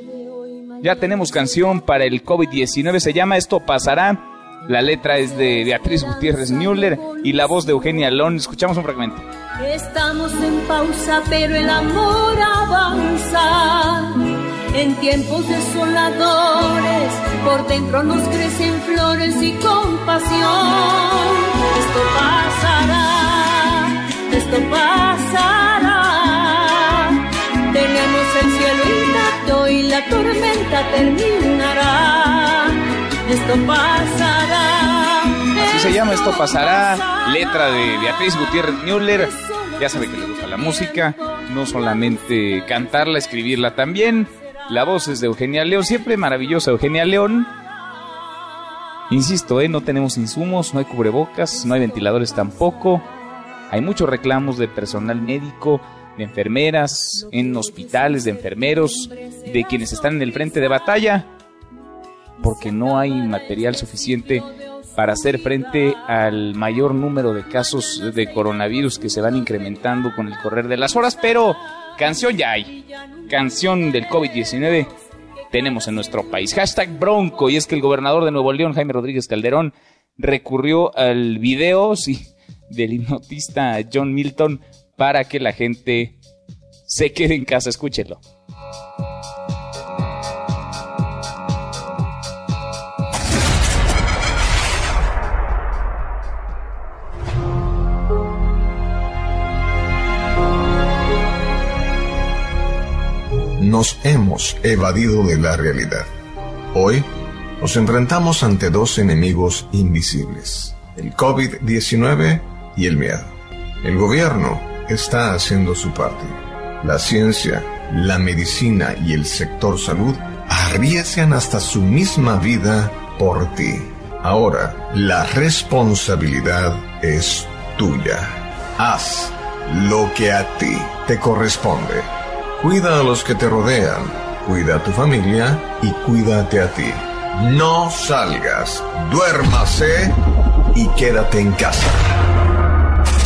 ya tenemos canción para el COVID-19, se llama Esto pasará. La letra es de Beatriz Gutiérrez Müller y la voz de Eugenia Lón. Escuchamos un fragmento. Estamos en pausa, pero el amor avanza. En tiempos desoladores, por dentro nos crecen flores y compasión. Esto pasará, esto pasará. La tormenta terminará. Esto pasará. Así se llama Esto pasará. Letra de Beatriz Gutiérrez Müller. Ya sabe que le gusta la música. No solamente cantarla, escribirla también. La voz es de Eugenia León. Siempre maravillosa Eugenia León. Insisto, ¿eh? no tenemos insumos, no hay cubrebocas, no hay ventiladores tampoco. Hay muchos reclamos de personal médico, de enfermeras, en hospitales, de enfermeros, de quienes están en el frente de batalla, porque no hay material suficiente para hacer frente al mayor número de casos de coronavirus que se van incrementando con el correr de las horas, pero canción ya hay, canción del COVID-19 tenemos en nuestro país. Hashtag Bronco, y es que el gobernador de Nuevo León, Jaime Rodríguez Calderón, recurrió al video sí, del hipnotista John Milton para que la gente se quede en casa. Escúchelo. Nos hemos evadido de la realidad. Hoy nos enfrentamos ante dos enemigos invisibles, el COVID-19 y el miedo. El gobierno está haciendo su parte. La ciencia, la medicina y el sector salud arriesgan hasta su misma vida por ti. Ahora, la responsabilidad es tuya. Haz lo que a ti te corresponde. Cuida a los que te rodean, cuida a tu familia y cuídate a ti. No salgas, duérmase y quédate en casa.